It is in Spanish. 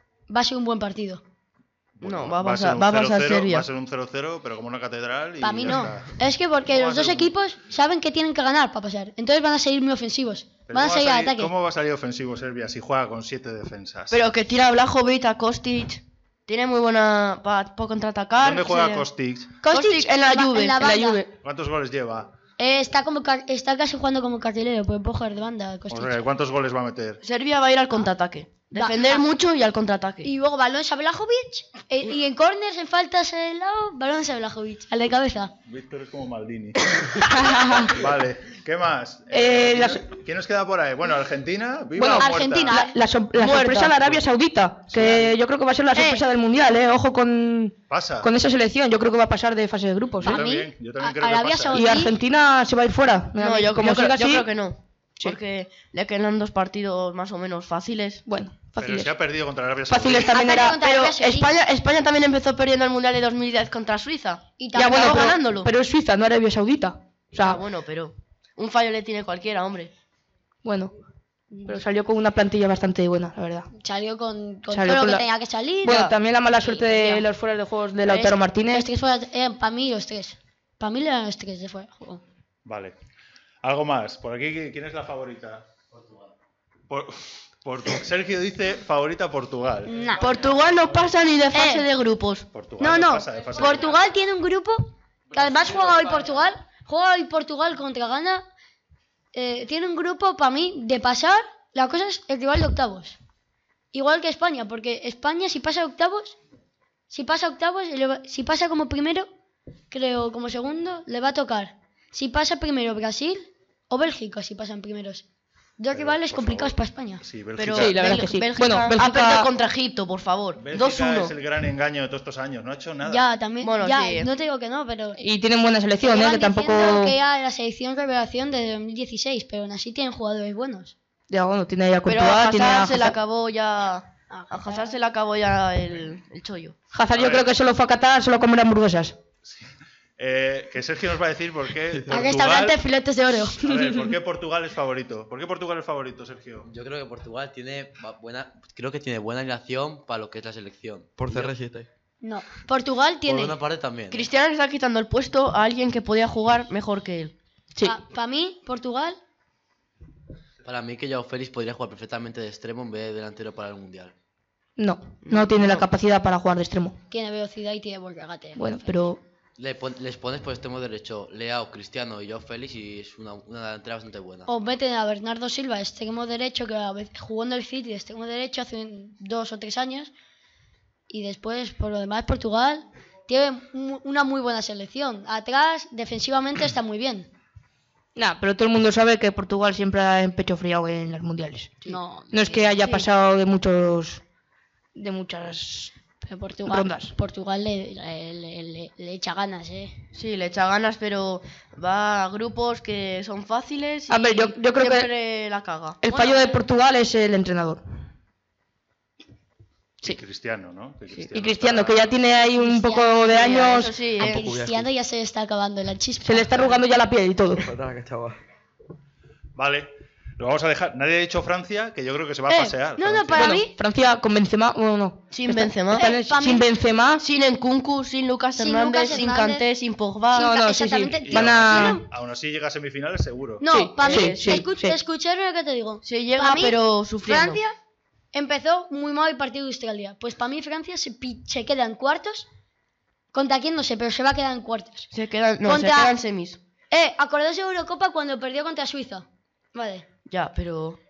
va a ser un buen partido. No, va a pasar- un va a pasar 0-0, Serbia. Va a ser un 0-0, pero como una catedral. y Para mí ya no. Eh, está. Es que porque No va los a dos ser un- equipos saben que tienen que ganar para pasar. Entonces van a seguir muy ofensivos. Pero van a ¿cómo va seguir al salir- ataque. ¿Cómo va a salir ofensivo Serbia si juega con siete defensas? Pero que tira a Blajovic, a Kostic. Tiene muy buena. para contraatacar. ¿Dónde se juega le- Kostic? Kostic Kostic en la ba- Juve, En la banda. Juve. ¿Cuántos goles lleva? Eh, está, como ca- está casi jugando como carrilero, pero puede jugar de banda. O Kostic. sea, ¿cuántos goles va a meter? Serbia va a ir al contraataque. Va- Defender ah. mucho y al contraataque. Y luego balón a Blajovic. eh, y en corners, en faltas del lado, balón a Blajovic. Al de cabeza. Víctor es como Maldini. vale, ¿qué más? Eh, ¿quién, la- nos, quién nos queda por ahí? Bueno, Argentina, viva Bueno, o muerta. Argentina. La, la sor- la Muerta. sorpresa de Arabia Saudita, que yo creo que va a ser la sorpresa del Mundial, ¿eh? Ojo con, Pasa. con esa selección, yo creo que va a pasar de fase de grupos. ¿eh? Yo Pa' mí, también, yo también a- creo que Arabia pasa. Saudí- Y Argentina se va a ir fuera. Mira, No, yo, como yo creo, siga yo así, creo que no. Sí. Porque le quedan dos partidos más o menos fáciles. Bueno, Pero fáciles. se ha perdido contra Arabia Saudí. Fáciles también Ha perdido era... contra Arabia Saudí. España, España también empezó perdiendo el Mundial de 2010 contra Suiza. Y Ya, bueno, Acabó pero- ganándolo. pero es Suiza, no Arabia Saudita. O sea, Ah, bueno, pero un fallo le tiene cualquiera, hombre. Bueno, Mm. pero salió con una plantilla bastante buena, la verdad. Salió con, con Salió todo con lo que la- tenía que salir. Bueno, también la mala Sí, suerte de ya. los fuera de juegos de Lautaro Martínez. Los tres fuera- eran para eh, mí los tres. Para mí eran los tres de fuera de juego. Vale. Algo más. Por aquí, ¿qui- ¿quién es la favorita? Portugal. Sergio dice favorita Mm. Portugal. Nah. Portugal no pasa ni de fase Eh. de grupos. Portugal No, no. pasa de fase de Portugal tiene un grupo que además juega hoy Portugal. Juega hoy Portugal contra Ghana. Eh, tiene un grupo para mí de pasar. La cosa es el rival de octavos. Igual que España, porque España si pasa a octavos, si pasa a octavos, le va- si pasa como primero, creo como segundo, le va a tocar. Si pasa primero Brasil o Bélgica, si pasan primeros. Dos Pero, rivales por complicados favor. para España. Sí, Bélgica. Pero Sí, la verdad Bel- que sí. Bélgica Bueno, ha Bélgica- perdido contra Egipto, por favor. Bélgica 2-1. es el gran engaño de todos estos años. No ha hecho nada. Ya, también. Bueno, ya, sí. no te digo que no, pero. Y tienen buena selección, ¿eh? Llevan Que tampoco... diciendo que era la selección revelación de 2016, pero aún así tienen jugadores buenos. Ya, bueno, tiene ahí a Pero Courtois, a tiene a Hazard se le Hazard. acabó ya. Ah, A Hazard se le acabó ya el, el chollo. Hazard A yo ver. creo que solo fue a Qatar, solo a comer hamburguesas. Eh, que Sergio nos va a decir por qué Al Portugal... restaurante Filetes de Oro. A ver, ¿por qué Portugal es favorito? ¿Por qué Portugal es favorito, Sergio? Yo creo que Portugal tiene ba- buena, creo que tiene buena relación para lo que es la selección. Por Y yo- CR7. No, Portugal Por tiene. una parte también. ¿eh? Cristiano le está quitando el puesto a alguien que podía jugar mejor que él. Sí. Ah. Para mí, Portugal. Para mí que Joao Félix podría jugar perfectamente de extremo en vez de delantero para el mundial. No, no tiene la capacidad para jugar de extremo. Tiene velocidad y tiene volregate. Bueno, pero Le pon- les pones por extremo derecho Leao, Cristiano y Joao Félix y es una, una delantera bastante buena. O meten a Bernardo Silva, extremo derecho, que a veces jugó en el City, extremo derecho hace un- dos o tres años. Y después, por lo demás, Portugal tiene mu- una muy buena selección. Atrás, defensivamente, está muy bien. Nah, pero todo el mundo sabe que Portugal siempre ha en pecho friado en los mundiales. No, No es que haya sí, pasado de muchos de muchas pero Portugal, rondas. Portugal le, le- le- le- le echa ganas, ¿eh? Sí, le echa ganas, pero va a grupos que son fáciles. Y A ver, yo- yo creo que- siempre la caga. El Bueno, fallo de Portugal es el entrenador. Sí. Y Cristiano, ¿no? Que Y Cristiano, está- que ya tiene ahí un poco de sí, ya, años, eso sí, A eh. poco voy a Cristiano ya se le está acabando la chispa. se le está arrugando ya la piel y todo. Fatal, que chaval. Vale, lo vamos a dejar. Nadie ha dicho Francia, que yo creo que se va a Eh, pasear. no, no, Francia. para Bueno, mí- Francia con Benzema, bueno, no. Sin Está- Benzema. están en- Eh, pa' mí- sin Benzema, Sin Nkunku, sin Lucas Sin Hernández, Lucas sin Hernández. Kanté, sin Sí, Pogba. No, no, sí, sí. exactamente. Y Van aún a- así- Aún así llega a semifinales seguro. No, Sí, para mí, sí, sí, escu- sí. escuchadme lo que te digo. Se llega, Pa' mí, pero sufriendo. Francia empezó muy mal el partido de Australia. Pues para mí Francia se, pi- se queda en cuartos. ¿Contra quién? No sé, pero se va a quedar en cuartos. Se quedan, no, Contra- se quedan semis. Eh, acordaos de Eurocopa cuando perdió contra Suiza. Vale. Ya, pero.